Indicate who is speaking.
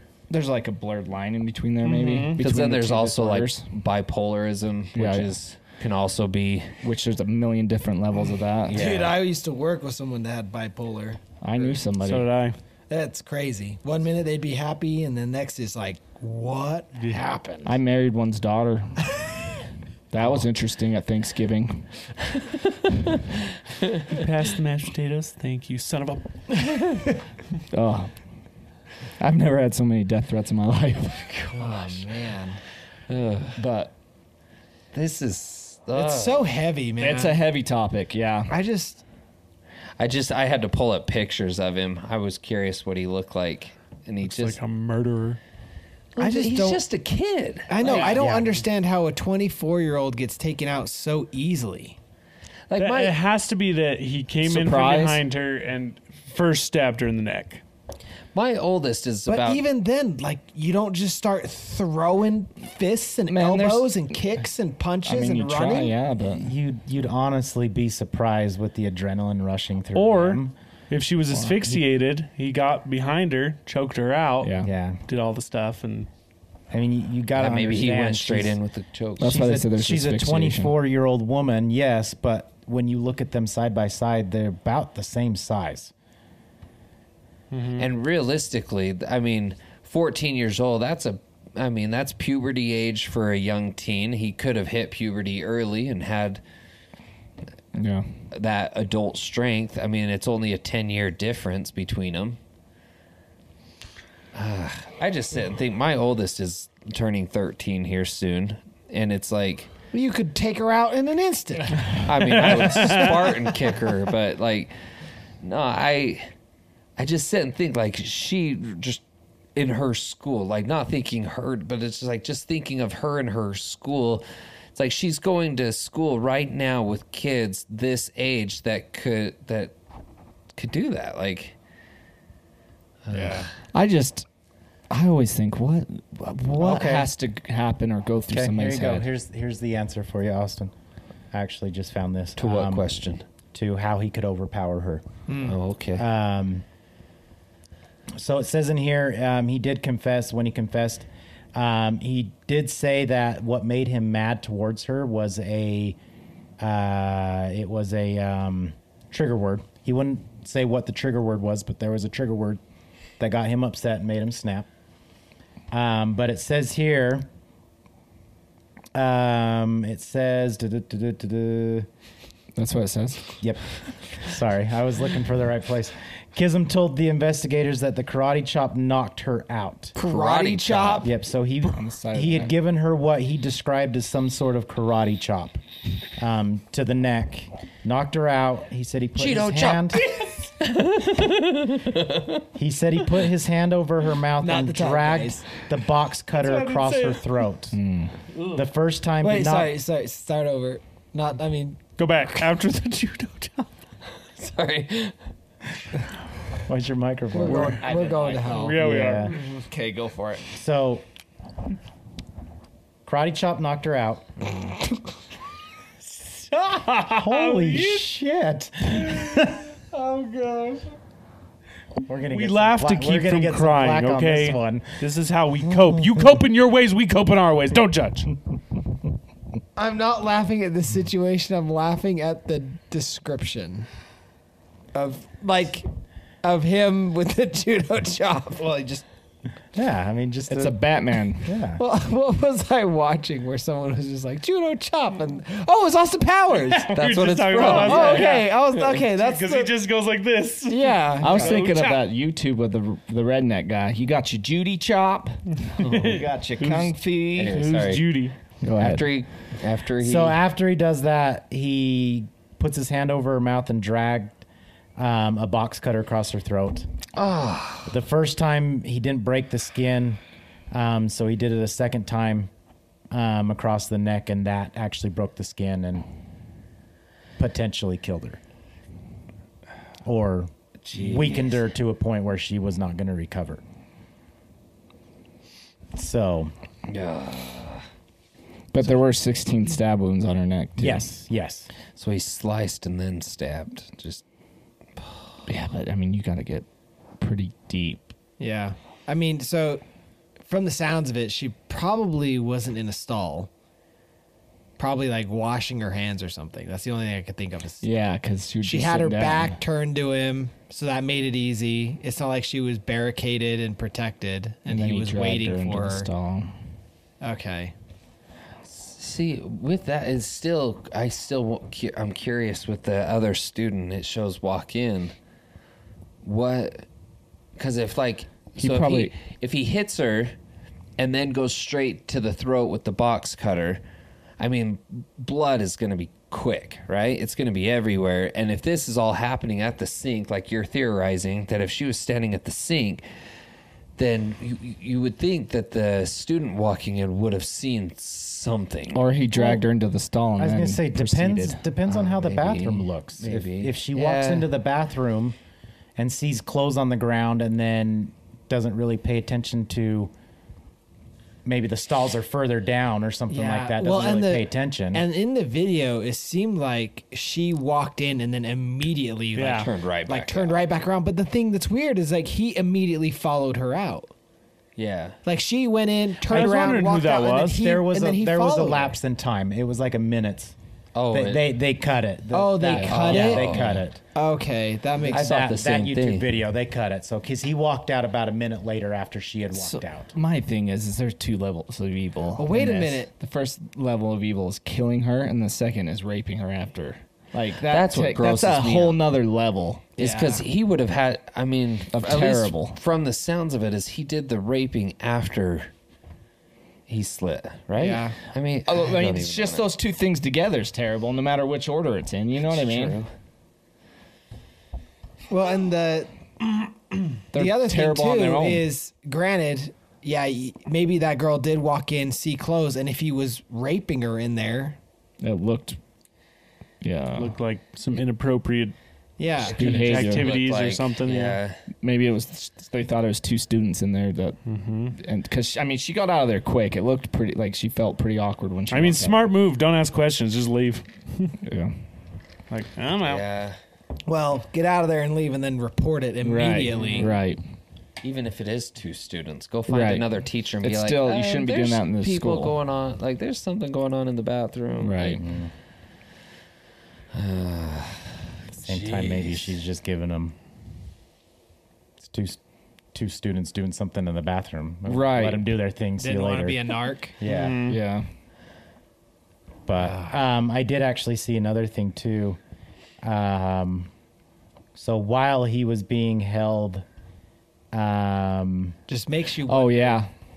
Speaker 1: There's like a blurred line in between there,
Speaker 2: Because Mm-hmm.
Speaker 1: maybe.
Speaker 2: then
Speaker 1: between the
Speaker 2: there's
Speaker 1: two
Speaker 2: also
Speaker 1: disorders,
Speaker 2: like bipolarism, which
Speaker 1: Yeah, yeah.
Speaker 2: is can also be.
Speaker 1: which there's a million different levels of that.
Speaker 3: Dude, I used to work with someone that had bipolar.
Speaker 1: I knew somebody.
Speaker 4: So did I.
Speaker 3: That's crazy. One minute they'd be happy, and the next is like, what happened?
Speaker 1: I married one's daughter. that was interesting at Thanksgiving.
Speaker 4: Pass the mashed potatoes. Thank you, son of a.
Speaker 1: Oh, I've never had so many death threats in my life.
Speaker 3: Oh, man.
Speaker 1: But
Speaker 2: This is.
Speaker 3: It's so heavy, man.
Speaker 1: Uh, it's a heavy topic. Yeah.
Speaker 3: I just,
Speaker 2: I just I had to pull up pictures of him. I was curious what he looked like, and he just
Speaker 4: like a murderer.
Speaker 3: I just
Speaker 2: he's
Speaker 3: don't.
Speaker 2: just a kid.
Speaker 3: I know.
Speaker 2: Like,
Speaker 3: I don't understand how a 24 year old gets taken out so easily.
Speaker 2: Like
Speaker 4: That- it
Speaker 2: my
Speaker 4: has to be that he came in from
Speaker 1: Surprise.
Speaker 4: behind her and first stabbed her in the neck.
Speaker 2: my oldest is
Speaker 3: But
Speaker 2: about
Speaker 3: even then, like, you don't just start throwing fists and
Speaker 1: Man, there's-
Speaker 3: elbows and kicks and punches
Speaker 1: I mean, you
Speaker 3: and running.
Speaker 1: try, yeah, but
Speaker 5: You'd you'd honestly be surprised with the adrenaline rushing through.
Speaker 4: Or
Speaker 5: him.
Speaker 4: if she was asphyxiated, he got behind her, choked her out,
Speaker 1: yeah.
Speaker 5: yeah,
Speaker 4: did all the stuff, and
Speaker 5: I mean, you, you got
Speaker 2: Yeah,
Speaker 5: to
Speaker 2: maybe he went straight in with the choke.
Speaker 1: That's why they said there's
Speaker 5: she's a
Speaker 1: asphyxiation.
Speaker 5: 24 year old woman, yes, but when you look at them side by side, they're about the same size.
Speaker 2: And realistically, th- I mean, 14 years old, that's a I mean, that's puberty age for a young teen. He could have hit puberty early and had
Speaker 1: Yeah.
Speaker 2: that adult strength. I mean, it's only a 10 year difference between them. I just sit and think my oldest is turning 13 here soon. And it's like,
Speaker 3: You could take her out in an instant.
Speaker 2: I mean, I would Spartan kick her, but like, no, I, I just sit and think like she just in her school, like not thinking her, but it's just like just thinking of her and her school. It's like she's going to school right now with kids this age that could that could do that. Like,
Speaker 1: I just, I always think, what, what
Speaker 5: Okay.
Speaker 1: has to happen or go through
Speaker 5: Okay, here
Speaker 1: somebody's
Speaker 5: you go.
Speaker 1: head?
Speaker 5: Here's here's the answer for you, Austin. I actually just found this.
Speaker 2: to what
Speaker 5: Um,
Speaker 2: question?
Speaker 5: To how he could overpower her.
Speaker 2: Oh, okay.
Speaker 5: Um, so it says in here, um, he did confess when he confessed. Um, he did say that what made him mad towards her was a, uh, it was a um, trigger word. He wouldn't say what the trigger word was, but there was a trigger word that got him upset and made him snap. Um, but it says here, um, it says, duh, duh, duh, duh, duh, duh.
Speaker 1: That's what it says.
Speaker 5: Yep. Sorry, I was looking for the right place. Kism told the investigators that the karate chop knocked her out.
Speaker 2: Karate chop.
Speaker 5: Yep. So he
Speaker 1: side of
Speaker 5: he
Speaker 1: the
Speaker 5: had
Speaker 1: neck.
Speaker 5: given her what he described as some sort of karate chop um, to the neck, knocked her out. He said he put
Speaker 2: Cheeto
Speaker 5: his
Speaker 2: chop.
Speaker 5: hand. he said he put his hand over her mouth
Speaker 3: Not
Speaker 5: and
Speaker 3: the top,
Speaker 5: dragged
Speaker 3: guys.
Speaker 5: the box cutter
Speaker 4: That's what I
Speaker 5: across
Speaker 4: didn't
Speaker 5: her
Speaker 4: say.
Speaker 5: throat. The first time, he
Speaker 3: Wait,
Speaker 5: knocked-
Speaker 3: sorry, sorry. Start over. Not, I mean,
Speaker 4: go back after the judo chop.
Speaker 2: Sorry.
Speaker 5: Why's your microphone?
Speaker 3: we're, going, we're going to hell.
Speaker 4: Yeah, we are.
Speaker 2: Okay, go for it.
Speaker 5: So, karate chop knocked her out.
Speaker 4: Oh,
Speaker 5: Holy shit! oh gosh. We're gonna
Speaker 4: Oh, We
Speaker 5: get some
Speaker 4: laugh to
Speaker 5: black- we're
Speaker 4: keep
Speaker 5: gonna
Speaker 4: from
Speaker 5: get some black
Speaker 4: crying.
Speaker 5: on
Speaker 4: Okay,
Speaker 5: this one.
Speaker 4: This is how we cope. You cope in your ways. We cope in our ways. Don't judge.
Speaker 3: I'm not laughing at this situation. I'm laughing at the description of, like, of him with the judo chop.
Speaker 1: Well, I just,
Speaker 5: Yeah, I mean, just
Speaker 1: it's a Batman.
Speaker 5: yeah.
Speaker 3: Well, what was I watching where someone was just like judo chop and oh, it's Austin Powers.
Speaker 4: That's what it's
Speaker 3: Oh, oh, okay. I was okay. That's
Speaker 4: Because
Speaker 3: the,
Speaker 4: he just goes like this.
Speaker 3: yeah.
Speaker 1: I was
Speaker 4: Go
Speaker 1: thinking
Speaker 4: chop.
Speaker 1: of that YouTube of the the redneck guy. You got your Judy chop. you got your kung fu.
Speaker 2: Anyway,
Speaker 4: Who's
Speaker 2: sorry.
Speaker 4: Judy?
Speaker 1: Go ahead.
Speaker 2: After he, after he,
Speaker 5: So after he does that, he puts his hand over her mouth and dragged um, a box cutter across her throat. The first time he didn't break the skin, um, so he did it a second time um, across the neck, and that actually broke the skin and potentially killed her or weakened her to a point where she was not going to recover. So
Speaker 1: But there were 16 stab wounds on her neck. Too.
Speaker 5: Yes, yes.
Speaker 2: So he sliced and then stabbed. Just
Speaker 1: Yeah, but I mean, you got to get pretty deep.
Speaker 3: Yeah. I mean, so from the sounds of it, she probably wasn't in a stall. Probably like washing her hands or something. That's the only thing I could think of. Is
Speaker 1: Yeah, because she, would
Speaker 3: she
Speaker 1: just
Speaker 3: had
Speaker 1: sit
Speaker 3: her
Speaker 1: down.
Speaker 3: back turned to him, so that made it easy. It's not like she was barricaded and protected, and,
Speaker 1: and then
Speaker 3: he was
Speaker 1: dragged her
Speaker 3: waiting
Speaker 1: into
Speaker 3: for
Speaker 1: the
Speaker 3: her.
Speaker 1: stall.
Speaker 3: Okay.
Speaker 2: see with that is still I still wa- cu- I'm curious with the other student. It shows walk in. What? Because if like
Speaker 1: He
Speaker 2: so if
Speaker 1: probably-
Speaker 2: if he hits her and then goes straight to the throat with the box cutter, I mean, blood is going to be quick, right? It's going to be everywhere. And if this is all happening at the sink, like you're theorizing, that if she was standing at the sink, then you, you would think that the student walking in would have seen something.
Speaker 1: Or he dragged her into the stall. And
Speaker 5: I was
Speaker 1: going to
Speaker 5: say depends
Speaker 1: proceeded.
Speaker 5: depends on
Speaker 2: Uh,
Speaker 3: Um,
Speaker 5: how the
Speaker 2: maybe,
Speaker 5: bathroom looks. If,
Speaker 2: maybe.
Speaker 5: if she walks
Speaker 2: Yeah.
Speaker 5: into the bathroom and sees clothes on the ground and then doesn't really pay attention to maybe the stalls are further down or something like that, doesn't really
Speaker 3: and
Speaker 5: pay attention.
Speaker 3: And in the video, it seemed like she walked in and then immediately
Speaker 4: Yeah.
Speaker 3: like
Speaker 2: Turned right
Speaker 3: like
Speaker 2: back
Speaker 3: turned right back around. But the thing that's weird is like he immediately followed her out.
Speaker 2: yeah.
Speaker 3: Like she went in, turned
Speaker 4: was
Speaker 3: around,
Speaker 4: wondering who
Speaker 3: walked
Speaker 4: that
Speaker 3: out, and then
Speaker 4: was.
Speaker 3: he,
Speaker 5: there was
Speaker 3: and then
Speaker 5: a
Speaker 3: he
Speaker 5: there was a
Speaker 3: followed her.
Speaker 5: lapse in time. It was like a minute.
Speaker 2: Oh,
Speaker 5: they,
Speaker 2: it-
Speaker 5: they they cut it. The-
Speaker 3: Oh, they cut
Speaker 5: yeah,
Speaker 3: it?
Speaker 5: They cut it.
Speaker 3: Okay, that makes
Speaker 2: I
Speaker 3: sense.
Speaker 2: thought
Speaker 5: That,
Speaker 2: the
Speaker 5: that
Speaker 2: same
Speaker 5: YouTube
Speaker 2: thing.
Speaker 5: video, they cut it. So, because he walked out about a minute later after she had walked
Speaker 1: So,
Speaker 5: out.
Speaker 1: My thing is, is there's two levels of evil.
Speaker 3: Oh, wait
Speaker 1: in
Speaker 3: a
Speaker 1: this.
Speaker 3: minute.
Speaker 1: The first level of evil is killing her, and the second is raping her after. Like that
Speaker 2: That's what
Speaker 1: ta-
Speaker 2: grosses
Speaker 1: That's a
Speaker 2: me
Speaker 1: whole
Speaker 2: out.
Speaker 1: nother level.
Speaker 2: Is because he would have had. I mean,
Speaker 1: Of
Speaker 2: at least
Speaker 1: terrible.
Speaker 2: from the sounds of it, is he did the raping after he slit, right?
Speaker 3: Yeah.
Speaker 2: I mean,
Speaker 1: Oh, I
Speaker 2: don't
Speaker 1: mean,
Speaker 2: even
Speaker 1: it's just
Speaker 2: wanna-
Speaker 1: those two things together is terrible, no matter which order it's in. You know what I mean?
Speaker 2: True.
Speaker 3: Well, and the
Speaker 1: They're
Speaker 3: the other
Speaker 1: terrible
Speaker 3: thing
Speaker 1: on
Speaker 3: too
Speaker 1: their own.
Speaker 3: is, granted, yeah, y- maybe that girl did walk in, see clothes, and if he was raping her in there,
Speaker 1: it looked, yeah,
Speaker 4: Looked like some inappropriate
Speaker 3: yeah,
Speaker 1: behavior.
Speaker 4: activities
Speaker 2: Looked
Speaker 4: or
Speaker 2: like-
Speaker 4: something. Yeah.
Speaker 1: Maybe it was they thought it was two students in there that,
Speaker 5: Mm-hmm.
Speaker 1: and because I mean, she got out of there quick. It looked pretty like she felt pretty awkward when she.
Speaker 4: I mean,
Speaker 1: walked out.
Speaker 4: smart move. Don't ask questions. Just leave.
Speaker 1: Yeah.
Speaker 4: Like I'm out.
Speaker 2: Yeah.
Speaker 3: well, get out of there and leave, and then report it immediately.
Speaker 1: Right.
Speaker 2: Even if it is two students, go find
Speaker 1: Right.
Speaker 2: another teacher and
Speaker 1: It's
Speaker 2: be like,
Speaker 1: still- you
Speaker 2: "Uh,
Speaker 1: shouldn't be doing
Speaker 2: there's
Speaker 1: that in the
Speaker 2: people
Speaker 1: school."
Speaker 2: going on. Like, there's something going on in the bathroom.
Speaker 1: Right.
Speaker 2: Like,
Speaker 5: Same time, maybe she's just giving them it's two two students doing something in the bathroom.
Speaker 1: Right.
Speaker 5: Let them do their thing. See
Speaker 3: Didn't
Speaker 5: you
Speaker 3: want
Speaker 5: later.
Speaker 3: to be Mm. a narc.
Speaker 5: yeah,
Speaker 1: Yeah.
Speaker 5: but um, I did actually see another thing too. Um, so while he was being held, um,
Speaker 3: Just makes you.
Speaker 1: Oh yeah.